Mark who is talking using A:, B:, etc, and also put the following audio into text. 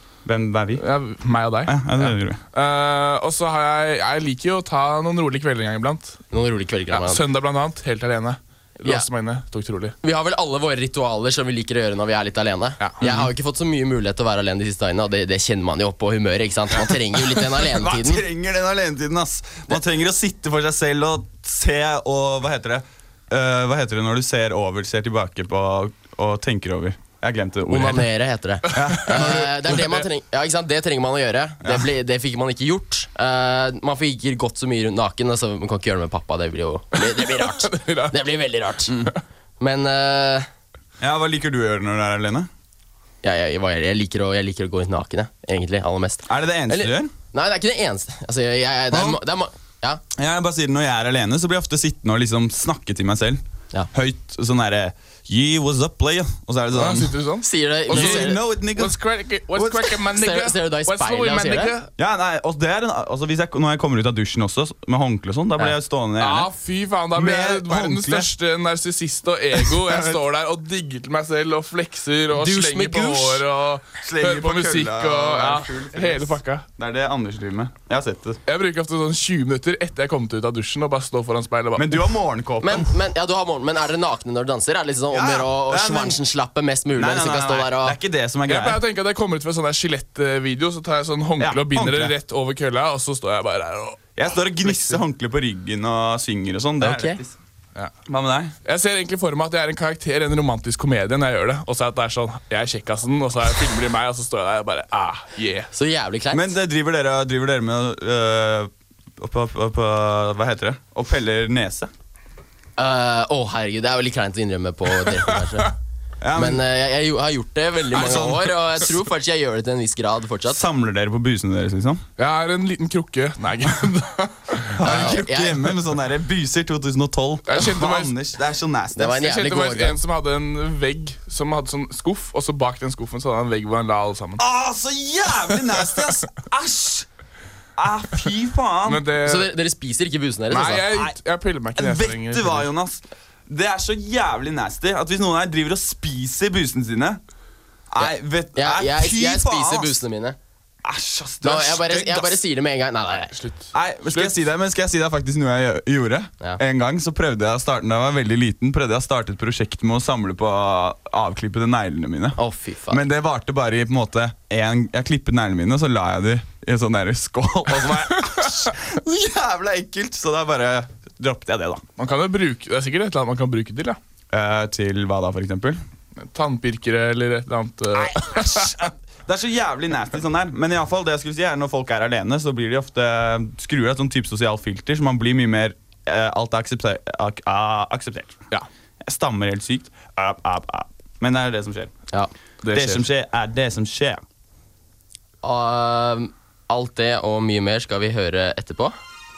A: Hvem er vi?
B: Ja, meg og deg.
A: Ja, ja, det gjør vi.
B: Eh, og så har jeg Jeg liker jo å ta noen rolige kvelder en gang iblant.
C: Noen rolige kvelder.
B: Ja,
C: Amanda.
B: søndag blant annet. Helt alene.
C: Ja.
B: Låste meg inne. Tok det rolig.
C: Vi har vel alle våre ritualer som vi liker å gjøre når vi er litt alene.
B: Ja.
C: Jeg har jo ikke fått så mye mulighet til å være alene de siste dagene, og det, det kjenner man jo på humøret. ikke sant? Man trenger jo litt den
A: Man
C: alenetiden.
A: trenger den alenetiden, ass. Man trenger å sitte for seg selv og se og Hva heter det? Eh, hva heter det når du ser over, ser tilbake på og tenker over? Jeg har glemt det ordet. helt.
C: Onanere heter det. Eh, det er det man trenger Ja, ikke sant? Det trenger man å gjøre. Det, ble, det fikk man ikke gjort. Eh, man fikk ikke gått så mye rundt naken, altså, man kan ikke gjøre det med pappa. Det blir jo Det, det blir rart. Det blir veldig rart.
A: Mm.
C: Men eh,
A: Ja, Hva liker du å gjøre når du er alene?
C: ja, jeg, hva er det? jeg, liker å, jeg liker å gå ut naken, jeg. Egentlig. Aller mest.
A: Er det det eneste
C: Eller-
A: du gjør?
C: Nei, det er ikke det eneste. Altså, jeg, jeg, det er, ma- det er, ma- ja.
A: Ja, jeg bare sier det, Når jeg er alene, så blir jeg ofte sittende og liksom snakke til meg selv.
C: Ja.
A: Høyt. Sånn derre Yeah, what's up, player? Og så er det
B: Ja,
A: sånn
B: sitter du sånn?
C: Sier det
B: Og så-
A: You know it, nigga.
B: What's cracking, what's cracking my
C: Ser-
B: nigga?
C: ser du deg i
B: What's
C: speilet
B: going,
C: og
B: my
C: sier det?
B: nigga?
A: Ja, nei, og det er en, altså hvis jeg, Når jeg kommer ut av dusjen også, s- med håndkle og sånn, da blir
C: Ja.
A: jeg stående
B: Ja,
A: gjerne.
B: Ah, fy faen, da blir jeg
A: Med
B: verdens
A: håndkle.
B: største narsissist og ego. Jeg står der og digger til meg selv og flekser og
C: Douche
B: slenger
C: med
B: på
C: douche.
B: hår og
A: Slenger
B: hører på,
A: på kølla
B: musikk
A: og
B: og ja,
A: er full fjes.
B: hele pakka.
A: Det er det Anders driver med. Jeg har sett det.
B: Jeg bruker ofte sånn 20 minutter etter jeg kom ut av dusjen og bare står foran speilet og bare
A: Men du har morgenkåpe.
C: Men, men, ja, du har morgen, men er dere nakne når dere danser? Er det liksom om
A: Ja, ja.
C: dere å- å
A: Nei, men-
C: svansen slappe mest mulig? så dere kan stå der
A: Det er
C: og...
A: ikke det som er
B: Jeg pleier
A: greia.
B: å tenke at jeg kommer ut fra sånn der skjelettvideo, så tar jeg sånn håndkle
A: Ja,
B: og binder det
A: håndkle.
B: rett over kølla, og så står jeg bare der og
A: Jeg står og gnisser håndkle på ryggen og synger og sånn. Det er
C: Ok.
A: lættis.
B: Ja.
A: Hva med deg?
B: Jeg ser egentlig for meg at jeg er en karakter i en romantisk komedie når jeg gjør det. Og så at det er sånn, jeg er kjekkasen, og så er- filmer de meg, og så står jeg der og bare ah, yeah.
C: Så jævlig kleint.
A: Men det driver dere, driver dere med øh, opp, opp, opp, eh, Hva heter det? Og peller nese?
C: Eh, Å, herregud, det er veldig kleint å innrømme på direkten, kanskje.
A: Ja,
C: Men
A: men,
C: eh, jeg, jeg har gjort det veldig mange
A: sånn?
C: år, og jeg tror faktisk jeg gjør det til en viss grad fortsatt.
A: Samler dere på busene deres, liksom?
B: Jeg har en liten krukke. Nei, gud.
A: Har du en
C: Ja,
A: krukke
C: jeg-
A: hjemme med sånn derre buser 2012?
B: Jeg kjente
A: Og
B: meg-
A: Anders, det er så nasty.
C: Det var en
B: Jeg
C: jævlig
B: kjente
C: god
B: faktisk en
C: overgang.
B: som hadde en vegg som hadde sånn skuff, og så bak den skuffen så hadde han en vegg hvor han la alle sammen.
A: Ah, så jævlig nasty, ass! Æsj! Ah, fy faen.
B: Men det
C: Så dere, dere spiser ikke busen deres?
B: Nei,
C: altså?
B: jeg, jeg piller meg ikke nesen
A: Vet
B: lenger.
A: du hva, Jonas? Det er så jævlig nasty at hvis noen her driver og spiser busene sine Nei, vet
C: Jeg, jeg, jeg,
A: Nei, fy faen,
C: spiser
A: ass.
C: busene mine.
A: Æsj, ass. Du
C: Nå,
A: er
C: jeg, bare,
A: stygg,
C: jeg bare
A: ass.
C: sier det med en gang. Nei, nei, nei.
B: Slutt.
A: Nei, men skal jeg si deg, men skal jeg si deg faktisk noe jeg gjø- gjorde?
C: Ja.
A: En gang så prøvde jeg å starte, da jeg var veldig liten, prøvde jeg å starte et prosjekt med å samle på avklippede neglene mine.
C: Å, fy faen.
A: Men det varte bare i på en måte en, Jeg klippet neglene mine, og så la jeg dem i en sånn der skål. Og så var jeg æsj! Så jævla ekkelt! Så da bare droppet jeg det, da.
B: Man kan jo bruke, det er sikkert et eller annet man kan bruke det til. ja.
A: Eh, til hva da, for eksempel?
B: Tannpirkere eller et eller annet. eh,
A: Det er så jævlig nasty sånn der. Men i alle fall, det jeg skulle si er når folk er alene, så blir de ofte skrur av et sånn type sosialt filter, så man blir mye mer eh, Alt er aksepter, ak, ah, akseptert.
B: Ja.
A: Jeg stammer helt sykt. Ap, ap, ap. Men det er det som skjer.
C: Ja.
A: Det, som skjer, er det som skjer.
C: Um, alt det og mye mer skal vi høre etterpå.